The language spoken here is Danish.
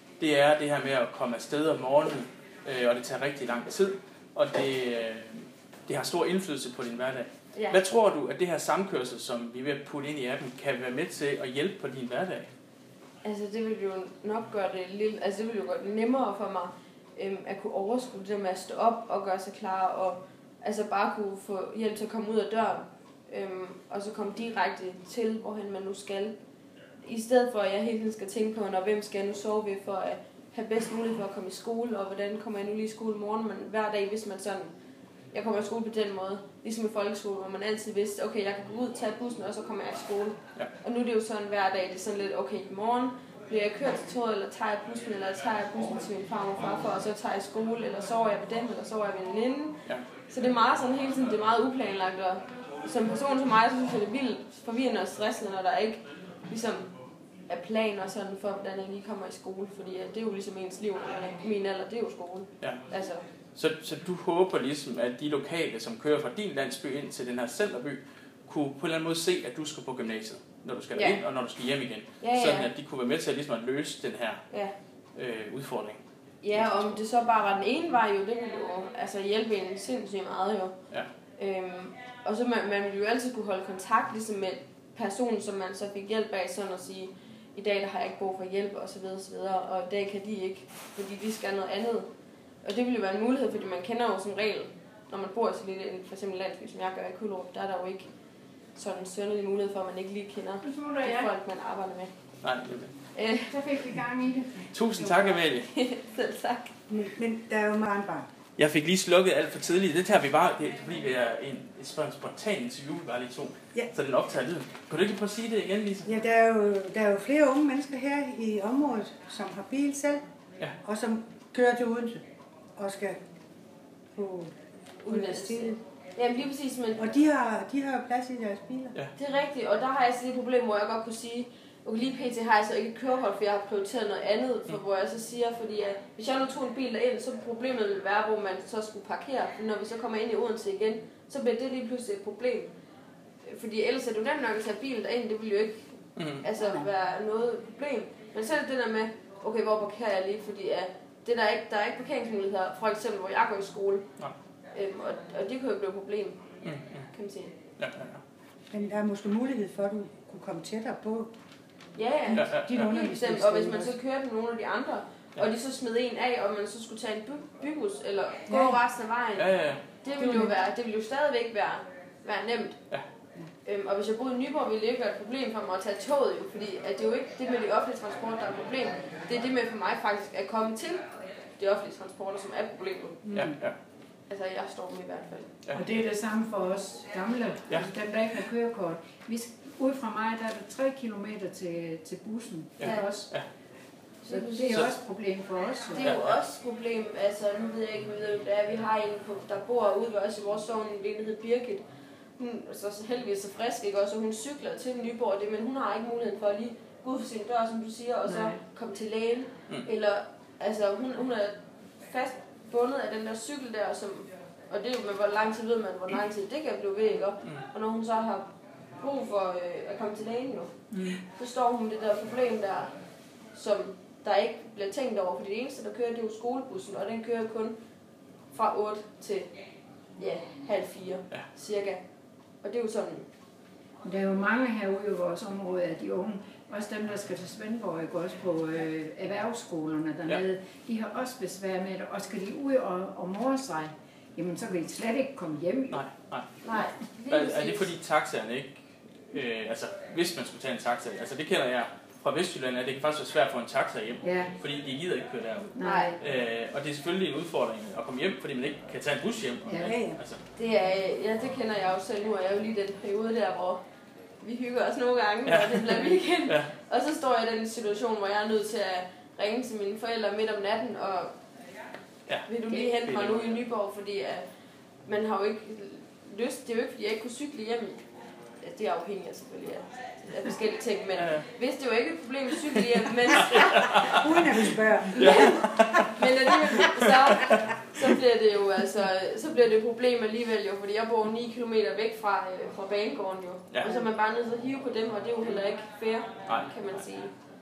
Det er det her med at komme afsted om morgenen, øh, og det tager rigtig lang tid, og det, øh, det har stor indflydelse på din hverdag. Ja. Hvad tror du, at det her samkørsel, som vi er ved at putte ind i appen, kan være med til at hjælpe på din hverdag? Altså det ville jo nok gøre det lidt, altså det ville jo gøre det nemmere for mig øhm, at kunne overskue det der med at stå op og gøre sig klar og altså bare kunne få hjælp til at komme ud af døren øhm, og så komme direkte til, hvorhen man nu skal. I stedet for at jeg hele tiden skal tænke på, når hvem skal jeg nu sove ved for at have bedst mulighed for at komme i skole, og hvordan kommer jeg nu lige i skole i morgen, men hver dag hvis man sådan, jeg kommer i skole på den måde, ligesom i folkeskole, hvor man altid vidste, okay, jeg kan gå ud, tage bussen, og så kommer jeg i skole. Ja. Og nu er det jo sådan hver dag, det er sådan lidt, okay, i morgen bliver jeg kørt til toget, eller tager jeg bussen, eller tager jeg bussen til min far og far, for, og så tager jeg i skole, eller sover jeg ved dem, eller sover jeg ved en veninde. Ja. Så det er meget sådan hele tiden, det er meget uplanlagt, og som person som mig, så synes jeg, det er vildt forvirrende og stressende, når der ikke ligesom er planer sådan for, hvordan jeg lige kommer i skole, fordi at det er jo ligesom ens liv, eller min alder, det er jo skole. Ja. Altså, Så, så du håber ligesom, at de lokale, som kører fra din landsby ind til den her centerby, kunne på en eller anden måde se, at du skal på gymnasiet, når du skal Ja. ind og når du skal hjem igen. ja, ja. Sådan at de kunne være med til at, ligesom at løse den her Ja. øh, udfordring. Ja, om det så bare var den ene vej, jo, det ville jo altså, hjælpe en sindssygt meget, jo. Ja. Øhm, og så man, man ville jo altid kunne holde kontakt ligesom med personen, som man så fik hjælp af, sådan at sige, i dag der har jeg ikke brug for hjælp, og så videre, og så videre, og i dag kan de ikke, fordi de skal noget andet. Og det ville jo være en mulighed, fordi man kender jo som regel, når man bor i sådan lidt en for eksempel landsby, som jeg gør i Kullerup, der er der jo ikke sådan en sønderlig mulighed for, at man ikke lige kender Nu smutter de jeg. folk, man arbejder med. Nej, det er det. Øh, Så fik vi gang i det. Tusind tak, Amalie. selv tak. Men, men der er jo meget barn. Jeg fik lige slukket alt for tidligt. Det tager vi bare, det, fordi vi er en, et sp- spontan interview, vi bare lige to. Ja. Så den optager lyden. Kan du ikke lige prøve at sige det igen, Lisa? Ja, der er, jo, der er jo flere unge mennesker her i området, som har bil selv, Ja. og som kører til Odense og skal på Universitetet. universitetet. Jamen lige præcis, men Og de har, de har jo plads i deres biler. Det er rigtigt, og der har jeg sådan et problem, hvor jeg godt kunne sige, okay, lige pt. har jeg så ikke et kørehold, for jeg har prioriteret noget andet, Mm. for hvor jeg så siger, fordi at hvis jeg nu tog en bil derind, så problemet ville være, hvor man så skulle parkere, for når vi så kommer ind i Odense igen, så bliver det lige pludselig et problem. Fordi ellers er det jo nemt nok at tage bilen derind, det ville jo ikke Mm. altså være noget problem. Men så er det det der med, okay, hvor parkerer jeg lige, fordi uh, det der, er ikke, der er ikke parkeringsmuligheder, for eksempel hvor jeg går i skole. Nej. Øhm, og, og det kunne jo blive et problem, Mm. Mm. kan man sige. Ja, ja, ja. Men der er måske mulighed for, at du kunne komme tættere på. Ja, ja. Ja, ja, Din ja. Helt bestemt, og hvis man så også. kørte med nogle af de andre, Ja. og de så smed en af, og man så skulle tage en by- bybus, eller gå Ja. resten af vejen, ja, ja, ja. det ville jo, være, det ville jo stadigvæk være, være nemt. Ja. Øhm, og hvis jeg boede i Nyborg, ville det ikke være et problem for mig at tage toget, jo, fordi at det er jo ikke det med de offentlige transport, der er et problem. Det er det med for mig faktisk at komme til de offentlige transporter, som er problemet. Mm. ja, ja. Altså, jeg står med i hvert fald. Ja. Og det er det samme for os gamle, Ja. ja. altså dem, der ikke har kørekort. Vi, sk- ud fra mig, der er der 3 km til, til bussen Ja. ja. for os. Ja. Så det Så- er også et problem for os. jo. Det er jo også et problem, altså nu ved jeg ikke, hvem det er, vi har en, på, der bor ude ved os i vores sogn, en der hedder Birgit. Hun er så så heldigvis så frisk, ikke også, og hun cykler til Nyborg, det, men hun har ikke muligheden for at lige gå ud for sin dør, som du siger, og så Nej. komme til lægen. Mm. Eller, altså hun, hun er fast bundet af den der cykel der, som, og det er jo med, hvor lang tid ved man, hvor lang tid det kan blive ved, ikke? Og, Mm. og når hun så har brug for øh, at komme til lægen nu, Mm. så står hun med det der problem der, som der ikke bliver tænkt over, fordi det eneste, der kører, det er jo skolebussen, og den kører kun fra 8 til ja, halv 4 Ja. cirka. Og det er jo sådan, Der er jo mange herude i vores område af de unge, også dem, der skal til Svendborg, ikke? også på øh, erhvervsskolerne dernede, ja. de har også besvær med det, og skal de ud og, og more sig, jamen så kan de slet ikke komme hjem. Nej, nej. nej, Er, er det fordi taxaerne ikke... Øh, altså, hvis man skulle tage en taxa... Altså, det kender jeg fra Vestjylland, at det kan faktisk være svært at få en taxa hjem. Ja, Fordi de gider ikke køre derud. nej. Nej, Øh, og det er selvfølgelig en udfordring at komme hjem, fordi man ikke kan tage en bus hjem. Ja, ja. Altså, det er, øh, ja, det kender jeg jo selv nu, og jeg er jo lige i den periode der, hvor vi hygger os nogle gange, Ja. ja. og det bliver weekend. Ja. Ja. Og så står jeg i den situation, hvor jeg er nødt til at ringe til mine forældre midt om natten, og Ja. vil du lige hente Det- mig det- nu i Nyborg, fordi at man har jo ikke lyst, det er jo ikke, fordi jeg ikke kunne cykle hjem. Ja, det er afhængigt af selvfølgelig af, af forskellige ting, men Ja, ja. hvis det jo ikke er et problem at cykle hjem, men, Uden at du spørger. men alligevel, så, så bliver det jo altså, så bliver det et problem alligevel jo, fordi jeg bor 9 km væk fra, øh, fra banegården jo, Ja. og så er man bare nødt til at hive på dem, og det er jo heller ikke fair, Nej. kan man sige.